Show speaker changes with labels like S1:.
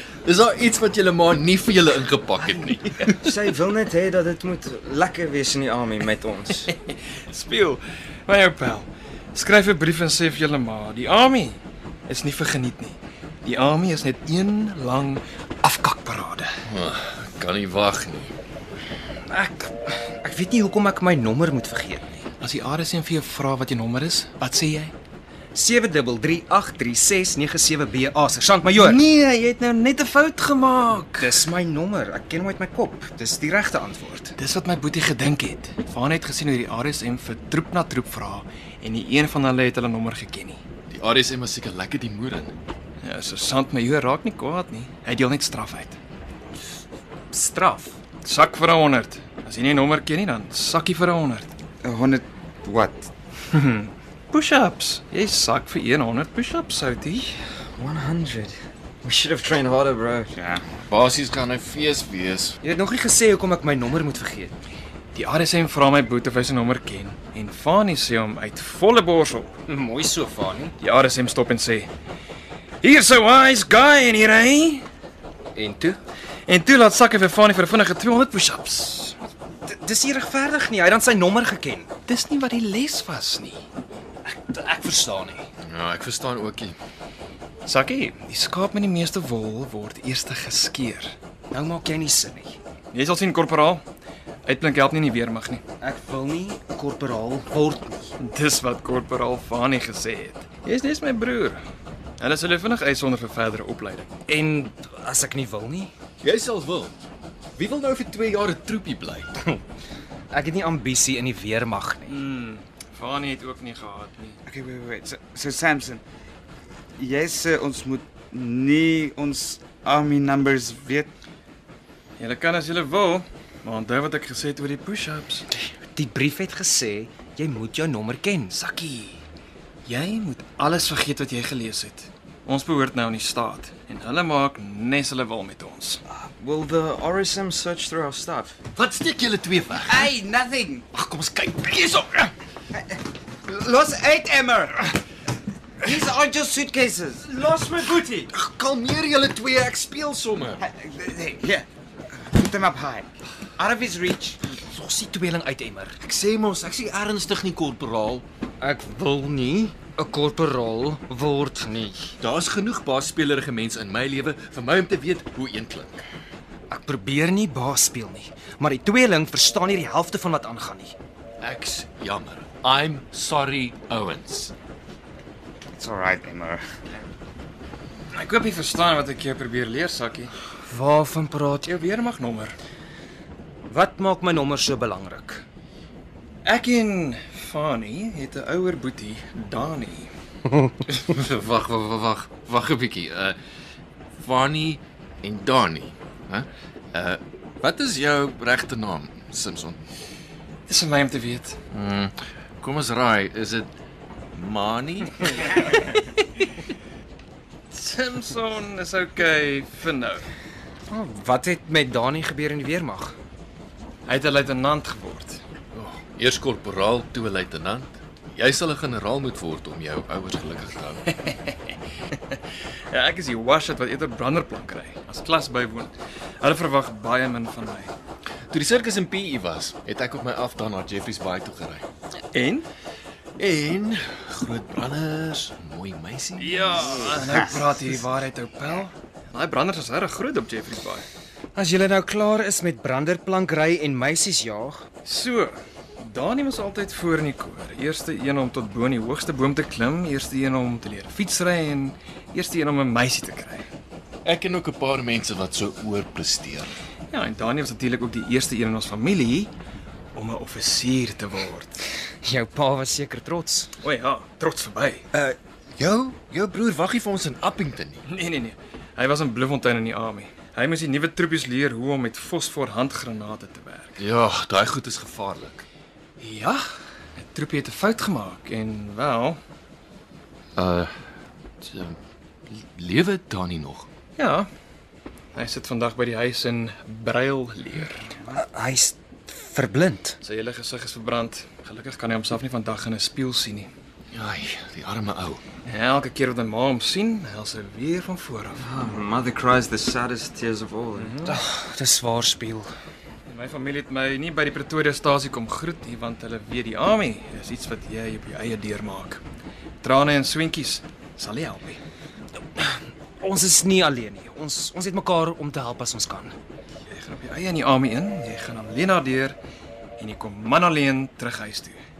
S1: Is daar iets wat julle maar nie vir julle ingepak het nie?
S2: Sy wil net hê dat dit moet lekker wees in die army met ons.
S3: Speel. Maar jou pel. Skryf 'n brief en sê vir julle ma, die army is nie vir geniet nie. Die army is net een lang afkakparade.
S1: Kan nie wag nie.
S4: Ek ek weet nie hoekom ek my nommer moet vergeet nie.
S3: As die RSM vir jou vra wat jou nommer is, wat sê jy?
S4: 7338369BA, sergeant majoor.
S2: Nee, jy het nou net 'n fout gemaak.
S4: Dis my nommer. Ek ken hom uit my kop. Dis die regte antwoord.
S3: Dis wat my boetie gedink het. Vaan het gesien hoe die RSM vir troep na troep vra en nie een van hulle het hulle nommer geken nie.
S1: Die RSM is seker lekker die moer in.
S3: Ja, Sergeant Majoor raak nie kwaad nie. Hy deel net straf uit.
S4: Straf.
S3: Sak vir 'n 100. As jy nie 'n nommer ken nie, dan sakkie vir 'n 100.
S5: 100 wat?
S3: Push-ups. Jy sak vir 100 push-ups, Soutie.
S2: 100. We should have trained harder, bro.
S1: Basies gaan hy fees wees.
S4: Jy het nog nie gesê hoekom ek my nommer moet vergeet nie.
S3: Die RSM vra my boet of hy sy nommer ken en Fanie sê hom uit volle bors op.
S4: Mooi so vaar nie.
S3: Die RSM stop en sê: "Hier's 'n wise guy in hier, hè?"
S4: En toe?
S3: En toe laat sak hy vir Fanie vir 'n vinnige 200 push-ups.
S4: D dis nie regverdig nie. Hy het dan sy nommer geken.
S3: Dis nie wat die les was nie.
S4: Ek verstaan nie.
S1: Ja, ek verstaan ook nie.
S3: Sakkie, die skaap met die meeste wol word eers geskeer.
S4: Nou maak jy nie sin nie.
S3: Jy sal sien, korporaal. Uitblink help nie in die weermag nie.
S4: Ek wil nie 'n korporaal word nie.
S3: Dis wat korporaal Fanie gesê het. Jy's net my broer. Hulle sal jou vinnig eis sonder vir verdere opleiding.
S4: En as ek nie wil nie,
S1: Jy sal wil. Wie wil nou vir 2 jaar 'n troepie bly?
S4: Ek het nie ambisie in die weermag nie.
S3: Mm. Fani het ook nie gehad nie.
S5: Okay, wait, wait. wait. So, so Samson, jy sê ons moet nie ons army numbers weet.
S3: Julle kan as julle wil, maar onthou wat ek gesê het oor die push-ups.
S4: Die brief het gesê jy moet jou nommer ken, Sakkie.
S3: Jy moet alles vergeet wat jy gelees het. Ons behoort nou aan die staat en hulle maak nes hulle wil met ons.
S2: Ah, Will the RSM search through our stuff?
S1: Wat steek julle twee weg?
S5: Hey, nothing.
S1: Ag, kom ons kyk. Hierso.
S5: Los uit, Emmer. These are just suitcases.
S2: Los my booty.
S1: Ag, kalmeer julle twee. Ek speel sommer.
S5: Hey, here. Put them up high. Out of his reach.
S4: Los die tweeling uit, Emmer.
S1: Ek sê mos, ek sê ernstig nie korporaal.
S4: Ek wil nie 'n korporaal word nie.
S1: Daar's genoeg baasspelerige mense in my lewe vir my om te weet hoe een klink.
S4: Ek probeer nie baas speel nie, maar die tweeling verstaan nie die helfte van wat aangaan nie.
S1: Ek's jammer. I'm sorry, Owens.
S5: It's all right, Emmer.
S3: Ek hoop jy verstaan wat ek jou probeer leer, Sakkie.
S4: Waarvan praat jy?
S3: Jou weermagnommer.
S4: Wat maak my nommer so belangrik?
S3: Ek en Fani het 'n ouer boetie, Dani.
S1: wag, wag, wag, wag. Wag 'n bietjie. Uh Fanny en Dani, hè? Uh wat is jou regte naam, Simpson?
S3: Dis vir my om te weet.
S1: Kom ons raai, is dit Mani?
S3: Simpson is okay vir nou.
S4: Oh, wat het met Dani gebeur in die weermag?
S3: Hy het 'n luitenant geword.
S1: Eers Oh, korporaal, toe luitenant. Jy sal 'n generaal moet word om jou ouers gelukkig te hou.
S3: Ja, ek is die washat wat eerder branderplan kry as klas bywoon. Hulle verwag baie min van my.
S1: Toe die sirkus in PE was, het ek op my afdan na Jeffreys Bay toe gery.
S3: En
S1: En groot branders, mooi meisie.
S3: ja, nou praat jy die waarheid, ou pel. Daai branders is reg groot op Jeffrey's Bay.
S4: As jy nou klaar is met branderplankry en meisies jaag,
S3: So, Dani was altyd voor in die koor. Eerste een om tot bo in die hoogste boom te klim, eerste een om te leer fietsry en eerste een om 'n meisie te kry.
S1: Ek ken ook 'n paar mense wat so oorpresteer.
S3: Ja, en Dani was natuurlik ook die eerste een in ons familie om 'n offisier te word.
S4: jou pa was seker trots.
S3: O ja, trots verby.
S1: Uh jou, jou broer waggie vir ons in Appington nie.
S3: Nee nee nee. Hy was in Bloemfontein in die army. Hy moes die nuwe troepies leer hoe om met fosfor handgranate te werk.
S1: Ja, daai goed is gevaarlik.
S3: Ja, 'n troepie het 'n fout gemaak en wel,
S1: Uh so, lewe Dani nog.
S3: ja. Hy sit vandag by die huis in Brail leer.
S4: Uh, Hy's verblind.
S3: Sy hele gesig is verbrand. Gelukkig kan hy homself nie vandag in 'n spieël sien nie.
S1: Ja, die arme ou.
S3: En elke keer wat hy ma hom sien, hel sy weer van voor af.
S2: Oh, mother cries the saddest tears of all.
S4: Dis swaar speel.
S3: En my familie het my nie by die Pretoria stasie kom groet nie, want hulle weet die army is iets wat jy op jou eie deurmaak. Trane en swentjies sal nie help nie.
S4: Ons is nie alleen nie. Ons ons het mekaar om te help as ons kan.
S3: Jy gaan op jou eie in die army in, jy gaan alleen na deur en jy kom man alleen terug huis toe.